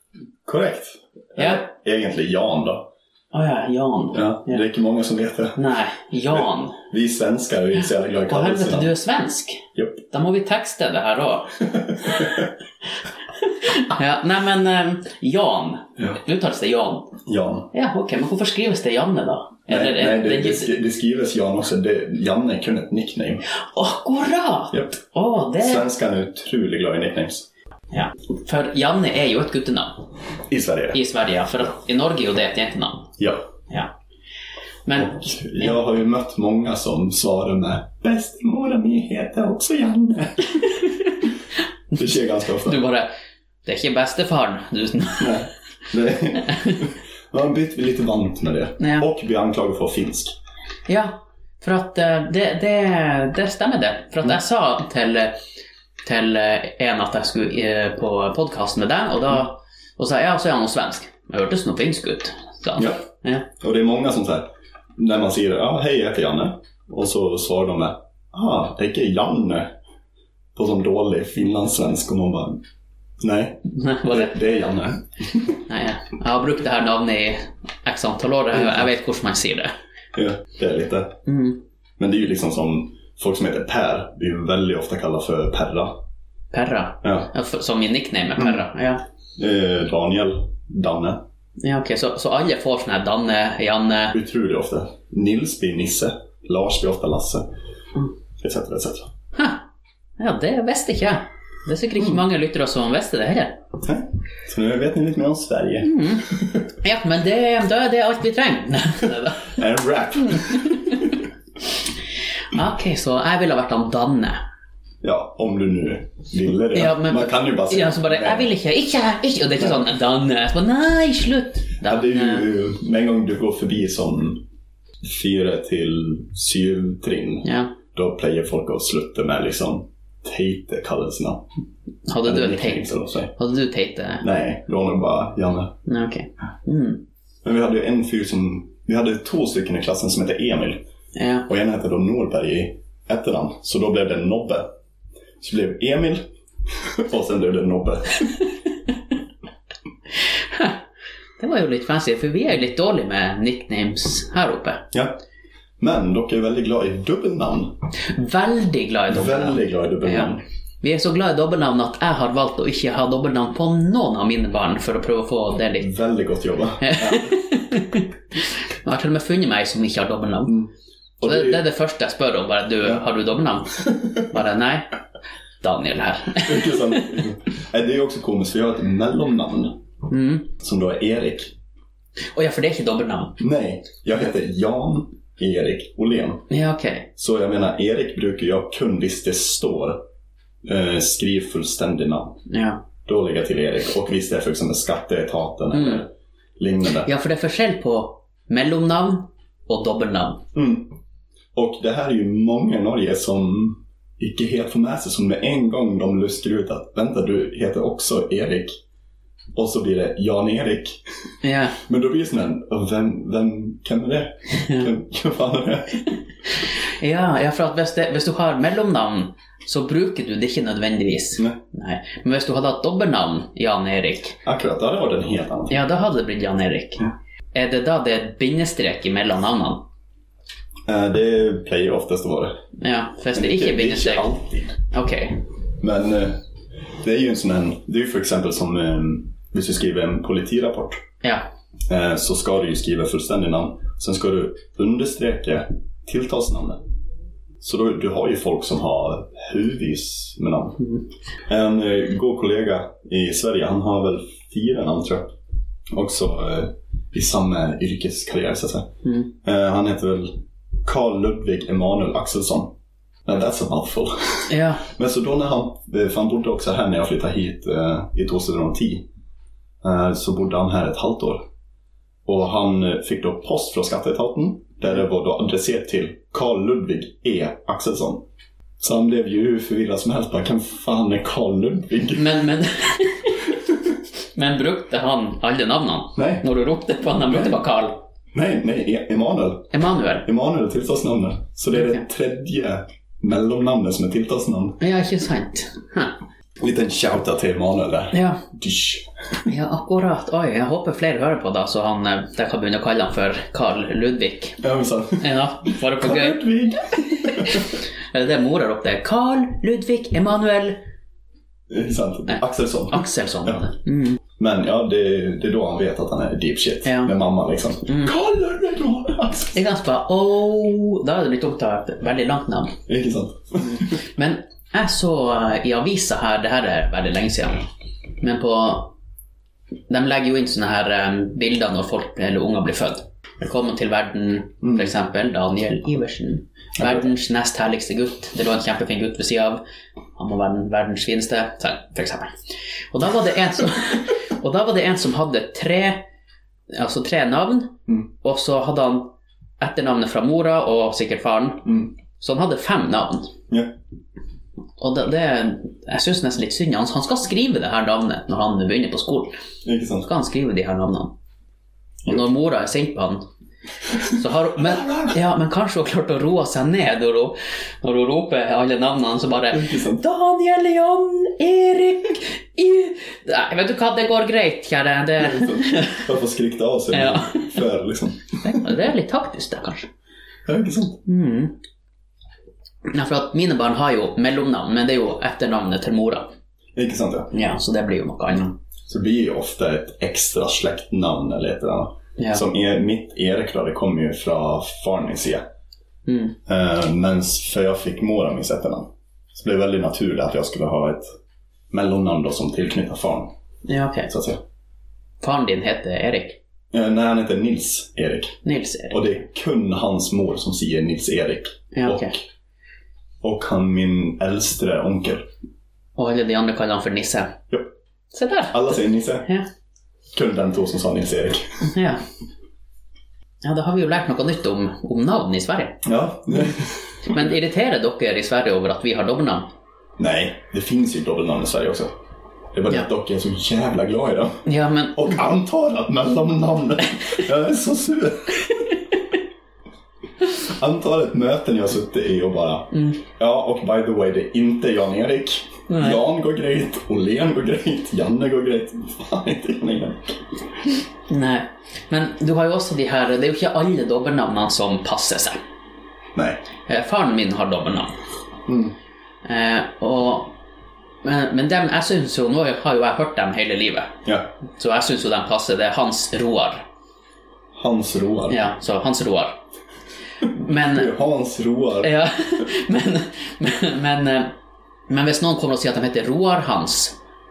Korrekt. Ja. Egentligen Jan då. Ah ja, Jan. Ja, det är inte många som vet det. Nej, Jan. Vi svenskar vi är så jävla glada i Vad helvete, du kallelserna. är svensk. Japp. Då må vi texta det här då. ja, nej men eh, Jan. Ja. Uttalas det Jan? Jan. Ja, okej, men varför skrivs det Janne då? Nej, Eller, nej eh, det, det, det- sk- det skrivs Jan också. Det, Janne är kun ett nickname. Akkurat! Japp. Åh, det... Svenskan är otroligt glada i nicknames. Ja. För Janne är ju ett guttenamn I Sverige. i Sverige, ja, för att i Norge är ju det ett jentenamn. Ja. Ja. Men, Jag har ju mött många som svarar med Bästemora min heter också Janne. det sker ganska ofta. du bara, det är inte bästefaren. Du, Nej. Det, man har blivit lite vant med det. Ja. Och blir anklagad för finsk. ja, för att eh, det, det, det stämmer det. För att jag sa till, till eh, en att jag skulle eh, på podcast med dig och då och sa ja, så är han nog svensk. Jag hördes nog finsk ut. sa han. Ja. Ja. Och det är många som säger, när man säger ja, hej jag heter Janne. Och så svarar de med, ah, det är Janne. På sån dålig finlandssvensk och man bara, nej, Nej, var det? det, det är Janne. Nej, jag har brukt det här namnet i x antal år. Jag, jag vet hur man säger det. Ja, det är lite. Mm. Men det är ju liksom som folk som heter Per, blir ju väldigt ofta kallade för Perra. Perra. Ja. Ja, för- Som min nickname är Perra. Ja. Eh, Daniel, Danne, Ja, okej, så, så alla får sån här Danne, Janne. otroligt ofta. Nils blir Nisse, Lars blir ofta Lasse. Mm. Etc, etc. Huh. Ja, det visste inte jag. Det är säkert inte Mm. många lyttare som visste det heller. Nej. Så nu vet ni lite mer om Sverige. Mm. Ja, men det, då är det allt vi tränger. En rap! Okej, så jag ville ha varit om Danne. Ja, om du nu ville det. Ja, men- Man kan ju bara säga Ja, så bara, jag nej. vill inte, inte, inte. Och det är inte sån Danne. Så bara, nej, slut. Ja, det är Danne. ju med en gång du går förbi som fyra till syvtrin. Ja. Då plejer folk att sluta med liksom Teite kallelserna. Hade du Eller en nicknames, tejt? eller vad säger. Hade du tejt? eh? Nej, det var nog bara Janne. Nej, okej. Mm. Men vi hade ju en fyr som, vi hade två stycken i klassen som hette Emil. Ja. Och en hette då Norberg i etternamn. Så då blev det Nobbe. Så blev Emil. Och sen blev det Nobbe. Det var ju lite fancy, för vi är ju lite dåliga med nicknames här uppe. Ja. Men dock är jag väldigt glad i dubbelnamn. Väldigt glad i dobbelnamn. Väldigt glad i dubbelnamn. Ja. Vi är så glada i dobbelnamn att jag har valt att inte ha dobbelnamn på någon av mina barn för att pröva att få det lite. Väldigt gott jobbat. Jag har till och med funnit mig som inte har dobbelnamn. Så Mm. Och det det, är ju- det är det första jag frågar om. Bara, du, Ja. har du dobbelnamn? Bara, nej. Daniel här. Mycket sånt. Nej, Det är ju också komiskt för jag har ett mellannamn Mm. som då är Erik. Och ja, för det är inte dobbelnamn. Nej, jag heter Jan Erik Åhlén. Ja, okej. Så jag menar, Erik brukar jag kun visst det står eh, skriv fullständig namn. Ja. Då lägger jag till Erik. Och visst det är för exempel skatteetaten Mm. eller liknande. ja, för det är skillnad på mellannamn och dobbelnamn. Mm. Och det här är ju många i Norge som icke helt får med sig, som med en gång de luskar ut att vänta, du heter också Erik. Och så blir det Jan-Erik. Ja. Men då blir det sån här, "Och vem, vem, vem är det? Vem, vem fan är det? Ja, ja, för att hvis, det, hvis du har mellomnavn, så bruker du det ikke nødvendigvis. Nej. Nei. Men hvis du hadde hatt dobbeltnavn, Jan Erik, Akkurat, det hade varit en helt annan ja, da hadde det blitt Jan Erik. Ja. Er det da det er et bindestrek mellom navnene? Eh, Det plejer oftast att vara. Ja, hvis det ikke er bindestrek. alltid. Ok. Men eh, det är ju en sån här, det är ju för exempel som eh, hvis du skriver en politirapport Ja. eh, så ska du ju skriva fullständigt namn. Sen ska du understreka tilltalsnamnet. Så då, du har ju folk som har huvudvis med namn. Mm. En eh, god kollega i Sverige, han har väl fyra namn tror jag. Också eh, i samma yrkeskarriär så att säga. Mm. Eh, han heter väl Karl Ludvig Emanuel Axelsson. Now that's a mouthful. Ja. Men så då när han, eh, för han bodde också här när jag flyttade hit eh, i ett år sedan 10. Eh, så bodde han här ett halvt år. Och han eh, fick då post från skatteetaten där det var då adresserat till Karl Ludvig E Axelsson. Så han blev ju hur förvirrad som helst. Bara, kan fan är Karl Ludvig? Men, men Men brukte han alle navnene? Nej. Når du ropte på han, han brukte bare Carl. Nej, nej, E- Emanuel. Emanuel. Emanuel är tilltalsnamnet. Så det är det tredje mellannamnet som är tilltalsnamn. Ja, ikke sant. Huh. En liten shoutout till Emanuel där. Ja, Dysch. ja, akkurat. Oi, jeg håper flere hører på, da, så han, eh, jeg kan begynne å kalle han for Carl Ludvig. Ja, men så. Ja, bare på gøy. Ludvig. Eller det mora ropte. Carl Ludvig Emanuel Det är Eh, sant. Nej. Axelsson. Axelsson. Ja. Mm. Men ja, det, det är då han vet att han är deep shit Ja. med mamma liksom. Mm. Kolla det då! Alltså, Axel! Det er ganske bra. Oh, da er det blitt opptatt et veldig langt navn. Inte sant? Men jeg så eh, i avisa her, det her er veldig lenge siden, men på De legger jo inn sånne her eh, bilder når folk eller unger blir født. Velkommen til verden, Mm. f.eks. Daniel Iversen. Verdens nest herligste gutt. Det lå en kjempefin gutt ved sida av. Han var verden, verdens fineste, f.eks. Og da var det en som Og da var det en som hadde tre Altså tre navn, Mm. og så hadde han etternavnet fra mora og sikkert faren. Mm. Så han hadde fem navn. Ja. Og det, det, jeg syns nesten litt synd. Han, han skal skrive det her navnet når han begynner på skolen. Inte sant? Så skal han skrive de her navnene. Og når mora er sint på han, så har hun men, ja, men kanskje hun klarte å roe seg ned når hun, når hun roper alle navnene, så bare Inte sant? Daniel, Jan, Erik I... Nei, vet du hva, det går greit, kjære. Det, Varför skrikte av sig Ja. för liksom. det er litt taktisk, det, kanskje. Ja, inte sant? Mm. Ja, for at mine barn har jo mellomnavn, men det er jo etternavnet til mora. Inte sant ja. Ja, så det blir jo noe annet. Så det blir ju ofta ett extra släktnamn eller ett eller annat. Ja. Som er, mitt Erik då, det kommer ju från far min sida. Mm. Eh, men för jag fick mora min efternamn. Så det blev väldigt naturligt att jag skulle ha ett mellannamn då som tillknyter farn, Ja, ok. så att säga. Faren din heter Erik. Eh, nej, han heter Nils Erik. Nils-Erik. Och det är kun hans mor som säger Nils-Erik. Ja, ok. Och, och han min äldste onkel. Och alla de andra kallar han för Nisse. Ja. Se där! Alla säger Nisse. Ja. Kun den två som sa Nils-Erik. ja. Ja, da har vi jo lært noe nytt om, om navn i Sverige. Ja. Men irriterer dere i Sverige over at vi har dobbeltnavn? Nej, det finns ju dubbelnamn i Sverige också. Det var det Ja. att dock jag är så jävla glad i dem. Ja, men Och antar att mellannamnet... Jag är så sur. Antalet möten jag har suttit i och bara... Ja, och by the way, det är inte Jan-Erik. Mm. Nej. Jan går grejt, Åhlén går grejt, Janne går grejt. Fan, inte Jan-Erik. Nei. Men du har jo også de her Det er jo ikke alle dobbeltnavnene som passer seg. Nej. Eh, Faren min har dobbeltnavn. Mm. Eh, og men, men dem, jeg syns jo Nå har jo jeg hørt dem hele livet, Ja. så jeg syns jo dem passer. Det er Hans Roar. Hans Roar. Ja, så Hans Roar. Men Det är Hans Roar. Ja, men, men, men, eh, men hvis noen kommer og sier at de heter Roar Hans